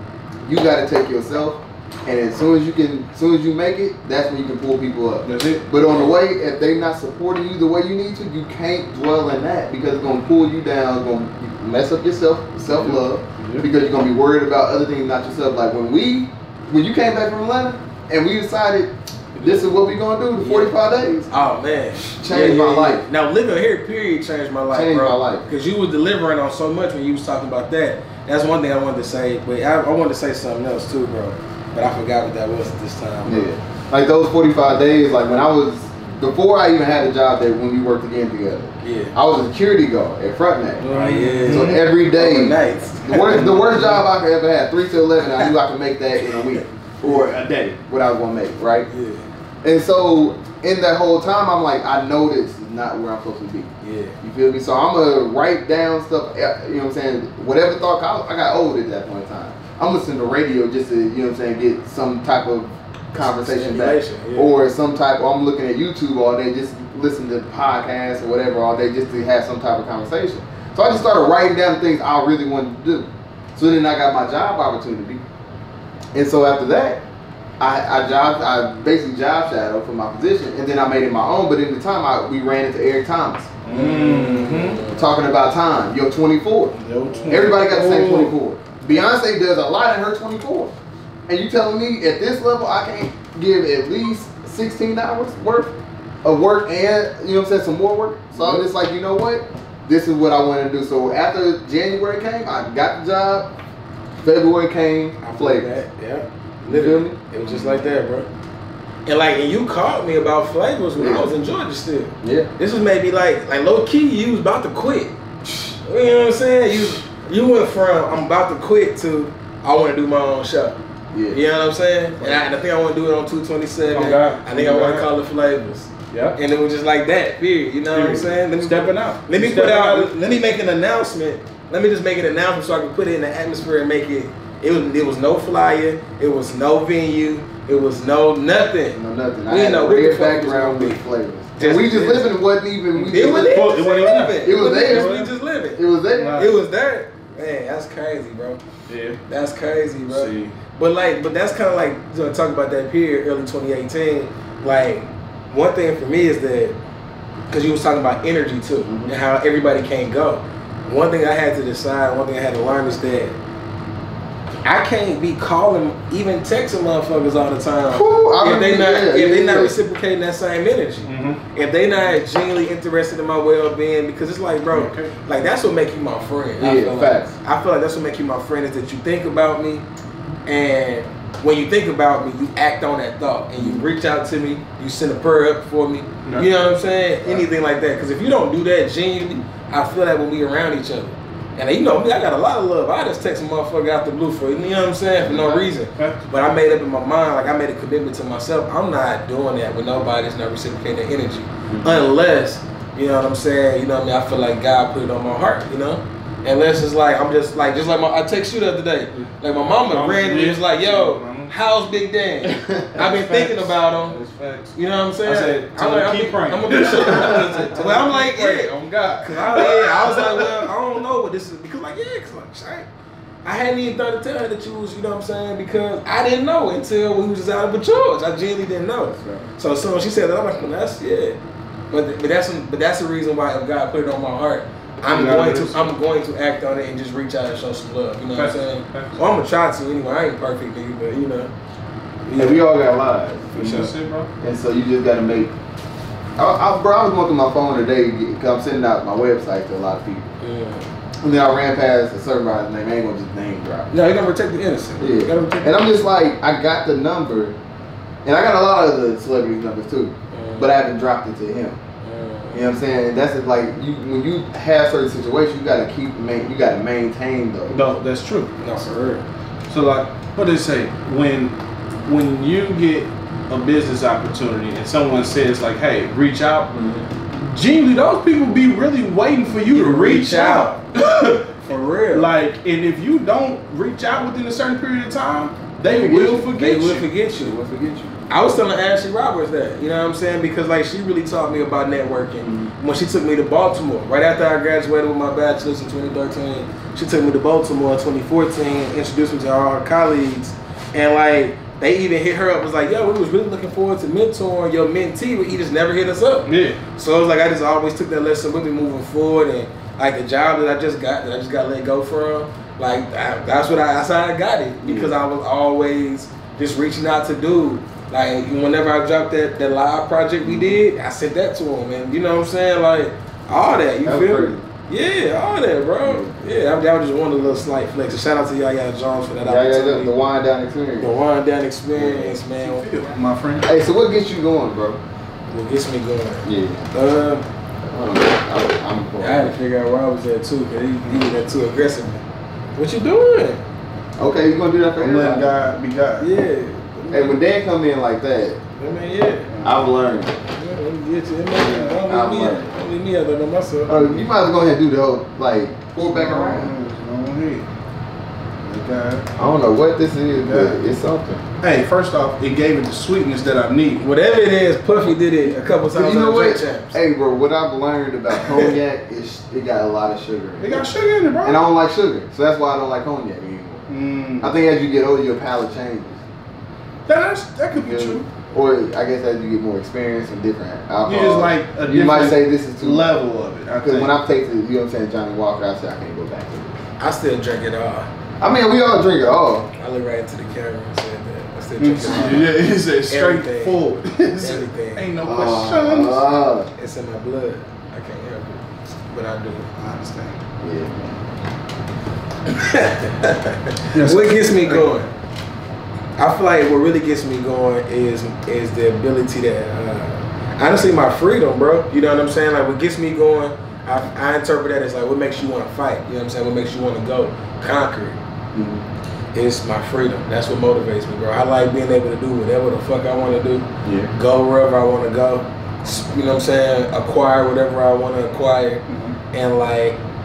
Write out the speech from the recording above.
you got to take yourself, and as soon as you can, as soon as you make it, that's when you can pull people up. That's it. But on the way, if they not supporting you the way you need to, you can't dwell in that because it's gonna pull you down, it's gonna mess up your self self love Yeah. because you're gonna be worried about other things, not yourself. Like when we, when you came back from Atlanta and we decided this is what we gonna do, the 45 days. Oh man, Changed my life. Now living here, period, changed my life, Changed bro. my life. Because you was delivering on so much when you was talking about that. That's one thing I wanted to say, but I, I wanted to say something else too, bro. But I forgot what that was at this time. bro. Yeah, like those 45 days, like when I was before I even had a job that when we worked again together, Yeah. I was a security guard at Frontman. Oh yeah. So every day, nights. The worst, the worst job I could ever have, three to eleven. I knew I could make that in a week or a day. What I was gonna make, right? Yeah. And so in that whole time, I'm like, I know this is not where I'm supposed to be. Yeah. You feel me? So I'm gonna write down stuff. eh, You know what I'm saying? Whatever thought I, I got old at that point in time. I'm listening to radio just to you know what I'm saying get some type of conversation back, yeah. or some type. Or I'm looking at YouTube all day, just listen to podcasts or whatever all day, just to have some type of conversation. So I just started writing down things I really wanted to do. So then I got my job opportunity, and so after that, I, I job I basically job shadowed for my position, and then I made it my own. But in the time, I, we ran into Eric Thomas Mm-hmm. talking about time. Yo, 24. Everybody got the same 24. Beyonce does a lot in her 24. And you telling me at this level I can't give at least 16 hours worth of work and, you know what I'm saying, some more work? So I'm just like, you know what? This is what I want to do. So after January came, I got the job. February came, I played that. Yeah. You Literally. It was just like that, bro. And like, and you called me about flavors when I was in Georgia still. Yeah. This was maybe like, like low key, you was about to quit. You know what I'm saying? You you went from I'm about to quit to I want to do my own show. Yeah. You know what I'm saying? And I, and I think I want to do it on 227. Oh, God. I think I want to call it flavors. Yeah. And it was just like that, period. You know what I'm saying? Let me Stepping out. Let me Stepping put out. out. Let me make an announcement. Let me just make an announcement so I can put it in the atmosphere and make it. It was. It was no flyer. It was no venue. It was no nothing. No, nothing. I We had know a red was background gonna with flavors. Just- and we just it's- living wasn't even, we It just was living. Well, it wasn't living. It was there. We just living. It was there. Right. It was there. Man, that's crazy, bro. Yeah. That's crazy, bro. See. But like, but that's kind of like you know, talk about that period, early 2018. Like, one thing for me is that because you was talking about energy too, Mhm. and how everybody can't go. One thing I had to decide, one thing I had to learn is that I can't be calling, even texting motherfuckers all the time Whew, I if they remember- not yeah, if they yeah, not reciprocating that same energy. Mm-hmm. If they not genuinely interested in my well-being, because it's like, bro, Okay. like that's what make you my friend. I Yeah, feel facts. Like. I feel like that's what make you my friend is that you think about me, and when you think about me, you act on that thought, and you reach out to me, you send a prayer up for me. Yeah. You know what I'm saying? Anything like that. Because if you don't do that genuinely, I feel that when we around each other. And you know me, I got a lot of love. I just text a motherfucker out the blue for you know what I'm saying for no reason. But I made up in my mind, like I made a commitment to myself. I'm not doing that with nobody that's not reciprocating that energy, unless you know what I'm saying. You know what I mean? I feel like God put it on my heart. You know, unless it's like I'm just like just like my I text you the other day. Like my mama Mama, randomly was like, "Yo, how's Big Dan?" I've been thinking about him. You know what I'm saying? I said, I'm like, him I'm keep praying. I'm gonna be sure. well, I'm like, yeah. Oh God. Cause I, yeah, I was like, well, I don't know what this is because like, yeah, cause like, shit, I hadn't even thought to tell her that you was, you know what I'm saying, because I didn't know until we was just out of George. I genuinely didn't know. So as soon as she said that, I'm like, well, that's yeah. But but that's but that's the reason why if God put it on my heart, I'm Yeah, going to. I'm going to act on it and just reach out and show some love. You know what I'm saying? Well, I'm gonna try to anyway. I ain't perfect, nigga, but you know. And we all got lives. For you sure. Bro. And so you just gotta make. I, I, bro, I was going through my phone today because I'm sending out my website to a lot of people. Yeah. And then I ran past a certain guy's name. I ain't gonna just name drop. No, you gotta protect the innocent. Yeah. And I'm just like, I got the number, and I got a lot of the celebrities' numbers too, mm. but I haven't dropped it to him. Mm. You know what I'm saying? And that's it, like you when you have certain situations, you gotta keep main, you gotta maintain those. No, that's true. No, for real. So like, what they say when when you get a business opportunity and someone says like, "Hey, reach out," mm-hmm. Genuinely, those people be really waiting for you to reach out. For real. like, and if you don't reach out within a certain period of time, they will forget They you. They will forget you. will forget you. I was telling Ashley Roberts that, you know what I'm saying? Because like she really taught me about networking Mm-hmm. when she took me to Baltimore. Right after I graduated with my bachelor's in 2013, she took me to Baltimore in 2014 introduced me to all her colleagues. And like they even hit her up was like, yo, we was really looking forward to mentoring your mentee, but he just never hit us up. Yeah. So it was like I just always took that lesson with me moving forward, and like the job that I just got, that I just got let go from, like I, that's what I, that's how I got it because I was always just reaching out to do. Like whenever I dropped that that live project we did, I sent that to him, and you know what I'm saying, like all that. You feel me? Yeah, all that, bro. Yeah, that, that was just one of the little slight flex. So shout out to Yaya Jones for that Yeah, yeah, the, opportunity. the wind down The experience. wind down experience, man. My friend. Hey, so what gets you going, bro? What gets me going? Yeah. Uh, I don't know. I, I'm I had to figure out where I was at too, cause he, he was there too aggressively. What you doing? Okay, you gonna do that for I'm letting? God be God. Yeah. Hey, when Dan come in like that, I mean, yeah. I've learned. Yeah, let me get you. Don't I'm leave me. learning. Don't leave me other than myself. Oh, you might as well go ahead and do the whole like pull back around. Go ahead. Let I don't know what this is, but Yeah. it's something. Hey, first off, it gave it the sweetness that I need. Whatever it is, Puffy did it a couple times you know what? Hey, bro, what I've learned about cognac is it got a lot of sugar. in It it. got sugar in it, bro. And I don't like sugar, so that's why I don't like cognac anymore. Mm, I think as you get older, your palate changes. that's, that could be You know? true. Or I guess as you get more experience and different alcohol. You just like a you might different say this is too level of it. Because when I take tasted, you know what I'm saying, Johnnie Walker, I say I can't go back to it. I still drink it all. I mean, we all drink it all. I looked right into the camera and said that. I still drink it all. yeah, it's a straightforward. It's a- Everything. Ain't no questions. Uh, It's in my blood. I can't help it, but I do. I understand. yeah. what gets me going? I feel like what really gets me going is is the ability that uh, honestly my freedom, bro. You know what I'm saying? Like what gets me going, I, I interpret that as like what makes you want to fight. You know what I'm saying? What makes you want to go conquer it. Mhm. It's my freedom. That's what motivates me, bro. I like being able to do whatever the fuck I want to do. Yeah. Go wherever I want to go. You know what I'm saying? Acquire whatever I want to acquire. And like,